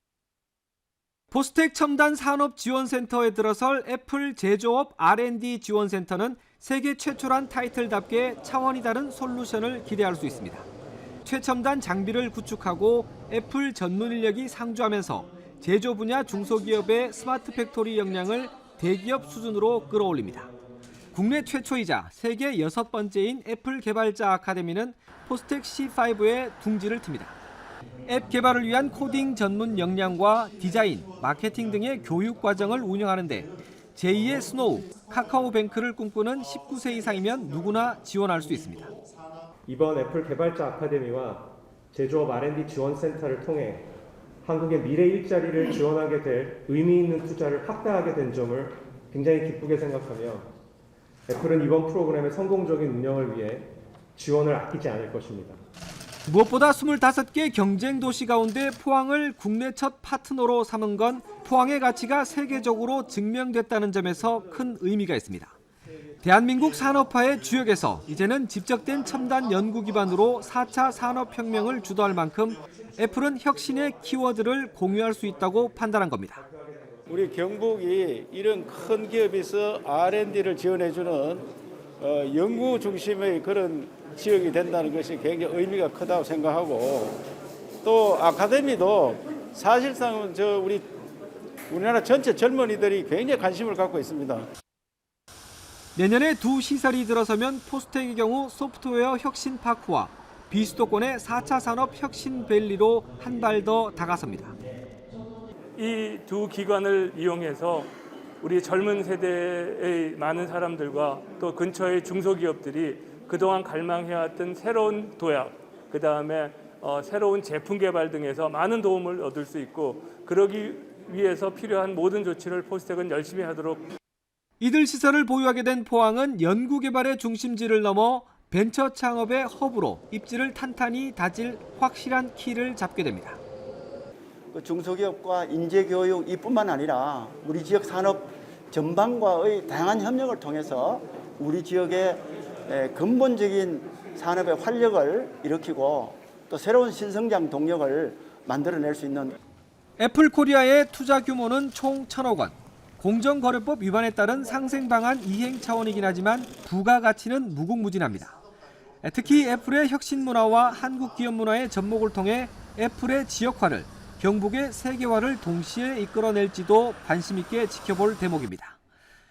포스텍 첨단 산업 지원센터에 들어설 애플 제조업 R&D 지원센터는 세계 최초란 타이틀답게 차원이 다른 솔루션을 기대할 수 있습니다. 최첨단 장비를 구축하고 애플 전문 인력이 상주하면서 제조 분야 중소기업의 스마트 팩토리 역량을 대기업 수준으로 끌어올립니다. 국내 최초이자 세계 여섯 번째인 애플 개발자 아카데미는 포스텍 C5의 둥지를 틉니다. 앱 개발을 위한 코딩 전문 역량과 디자인, 마케팅 등의 교육 과정을 운영하는데 제2의 스노우, 카카오뱅크를 꿈꾸는 19세 이상이면 누구나 지원할 수 있습니다. 이번 애플 개발자 아카데미와 제조업 R&D 지원센터를 통해 한국의 미래 일자리를 지원하게 될 의미 있는 투자를 확대하게 된 점을 굉장히 기쁘게 생각하며 애플은 이번 프로그램의 성공적인 운영을 위해 지원을 아끼지 않을 것입니다. 무엇보다 25개 경쟁 도시 가운데 포항을 국내 첫 파트너로 삼은 건 포항의 가치가 세계적으로 증명됐다는 점에서 큰 의미가 있습니다. 대한민국 산업화의 주역에서 이제는 집적된 첨단 연구 기반으로 4차 산업혁명을 주도할 만큼 애플은 혁신의 키워드를 공유할 수 있다고 판단한 겁니다. 우리 경북이 이런 큰 기업에서 R&D를 지원해주는 어, 연구 중심의 그런 지역이 된다는 것이 굉장히 의미가 크다고 생각하고 또 아카데미도 사실상은 저 우리 우리나라 전체 젊은이들이 굉장히 관심을 갖고 있습니다. 내년에 두 시설이 들어서면 포스텍의 경우 소프트웨어 혁신 파크와 비수도권의 4차 산업 혁신 밸리로 한 발 더 다가섭니다. 이 두 기관을 이용해서 우리 젊은 세대의 많은 사람들과 또 근처의 중소기업들이 그동안 갈망해왔던 새로운 도약, 그 다음에 어, 새로운 제품 개발 등에서 많은 도움을 얻을 수 있고 그러기 위해서 필요한 모든 조치를 포스텍은 열심히 하도록 이들 시설을 보유하게 된 포항은 연구개발의 중심지를 넘어 벤처 창업의 허브로 입지를 탄탄히 다질 확실한 키를 잡게 됩니다. 그 중소기업과 인재교육 이뿐만 아니라 우리 지역 산업 전반과의 다양한 협력을 통해서 우리 지역의 에, 근본적인 산업의 활력을 일으키고 또 새로운 신성장 동력을 만들어낼 수 있는 애플 코리아의 투자 규모는 총 1천억 원. 공정거래법 위반에 따른 상생 방안 이행 차원이긴 하지만 부가 가치는 무궁무진합니다. 특히 애플의 혁신 문화와 한국 기업 문화의 접목을 통해 애플의 지역화를 경북의 세계화를 동시에 이끌어낼지도 관심 있게 지켜볼 대목입니다.